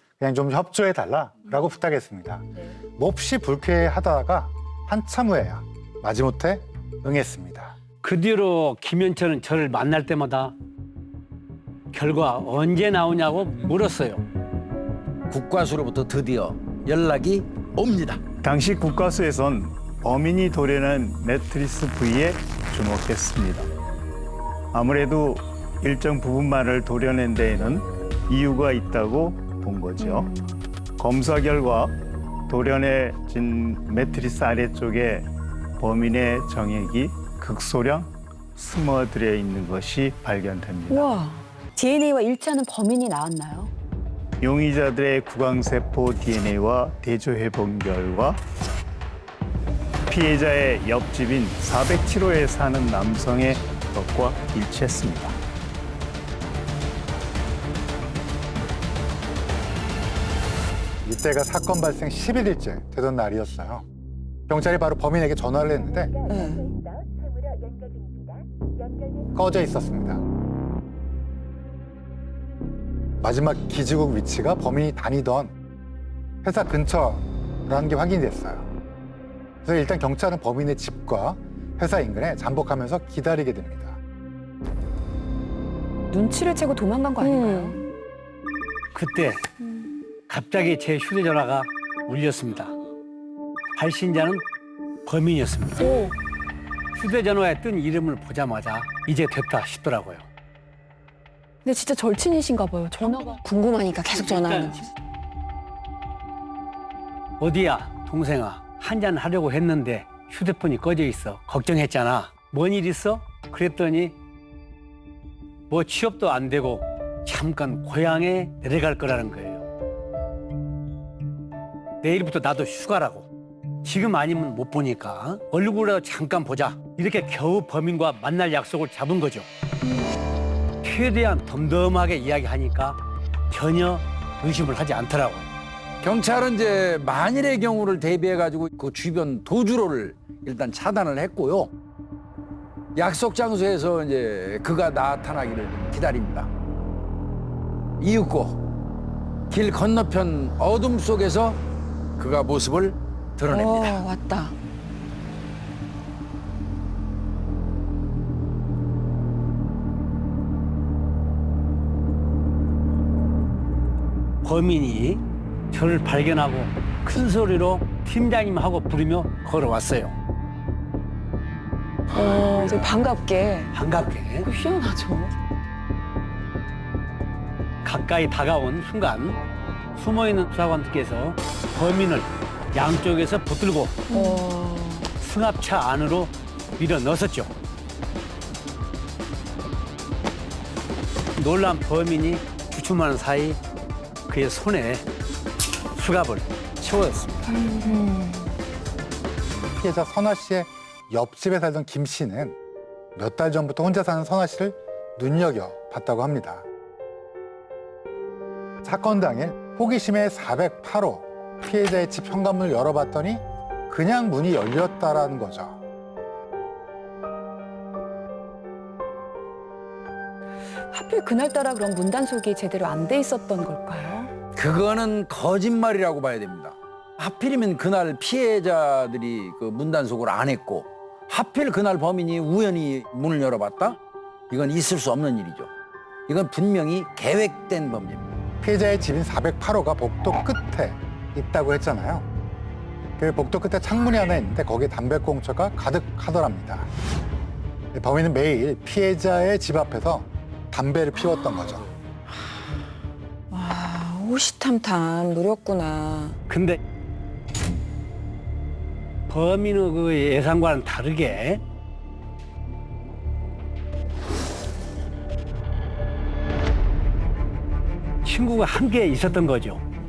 그냥 좀 협조해 달라라고 부탁했습니다. 몹시 불쾌하다가 한참 후에야 마지못해 응했습니다. 그 뒤로 김현철은 저를 만날 때마다 결과 언제 나오냐고 물었어요. 국과수로부터 드디어 연락이 옵니다. 당시 국가수에선 범인이 도려낸 매트리스 부위에 주목했습니다. 아무래도 일정 부분만을 도려낸 데에는 이유가 있다고 본 거죠. 검사 결과 도려내진 매트리스 아래쪽에 범인의 정액이 극소량 스며들어 있는 것이 발견됩니다. 우와. DNA와 일치하는 범인이 나왔나요? 용의자들의 구강세포 DNA와 대조해 본 결과 피해자의 옆집인 407호에 사는 남성의 것과 일치했습니다. 이때가 사건 발생 10일째 되던 날이었어요. 경찰이 바로 범인에게 전화를 했는데 네. 꺼져 있었습니다. 마지막 기지국 위치가 범인이 다니던 회사 근처라는 게 확인됐어요. 그래서 일단 경찰은 범인의 집과 회사 인근에 잠복하면서 기다리게 됩니다. 눈치를 채고 도망간 거 아닌가요? 그때 갑자기 제 휴대전화가 울렸습니다. 발신자는 범인이었습니다. 오. 휴대전화에 뜬 이름을 보자마자 이제 됐다 싶더라고요. 근데 진짜 절친이신가 봐요. 전화가. 궁금하니까 계속 전화하는. 어디야, 동생아. 한잔 하려고 했는데 휴대폰이 꺼져 있어. 걱정했잖아. 뭔 일 있어? 그랬더니 뭐 취업도 안 되고 잠깐 고향에 내려갈 거라는 거예요. 내일부터 나도 휴가라고. 지금 아니면 못 보니까 얼굴이라도 잠깐 보자. 이렇게 겨우 범인과 만날 약속을 잡은 거죠. 최대한 덤덤하게 이야기하니까 전혀 의심을 하지 않더라고요. 경찰은 이제 만일의 경우를 대비해 가지고 그 주변 도주로를 일단 차단을 했고요. 약속 장소에서 이제 그가 나타나기를 기다립니다. 이윽고 길 건너편 어둠 속에서 그가 모습을 드러냅니다. 어, 왔다. 범인이 저를 발견하고 큰 소리로 팀장님하고 부르며 걸어왔어요. 어, 되게 반갑게. 반갑게 그 희한하죠. 가까이 다가온 순간 숨어있는 수사관들께서 범인을 양쪽에서 붙들고 어, 승합차 안으로 밀어 넣었었죠. 놀란 범인이 주춤하는 사이 그의 손에 수갑을 채웠습니다. 피해자 선아 씨의 옆집에 살던 김 씨는 몇 달 전부터 혼자 사는 선아 씨를 눈여겨 봤다고 합니다. 사건 당일 호기심에 408호 피해자의 집 현관문을 열어봤더니 그냥 문이 열렸다라는 거죠. 하필 그날따라 그런 문단속이 제대로 안 돼 있었던 걸까요? 그거는 거짓말이라고 봐야 됩니다. 하필이면 그날 피해자들이 그 문단속을 안 했고 하필 그날 범인이 우연히 문을 열어봤다? 이건 있을 수 없는 일이죠. 이건 분명히 계획된 범죄입니다. 피해자의 집인 408호가 복도 끝에 있다고 했잖아요. 그 복도 끝에 창문이 하나 있는데 거기에 담배꽁초가 가득하더랍니다. 범인은 매일 피해자의 집 앞에서 담배를 피웠던 거죠. 와, 호시탐탐 노렸구나. 근데 범인의 그 예상과는 다르게 친구가 함께 있었던 거죠.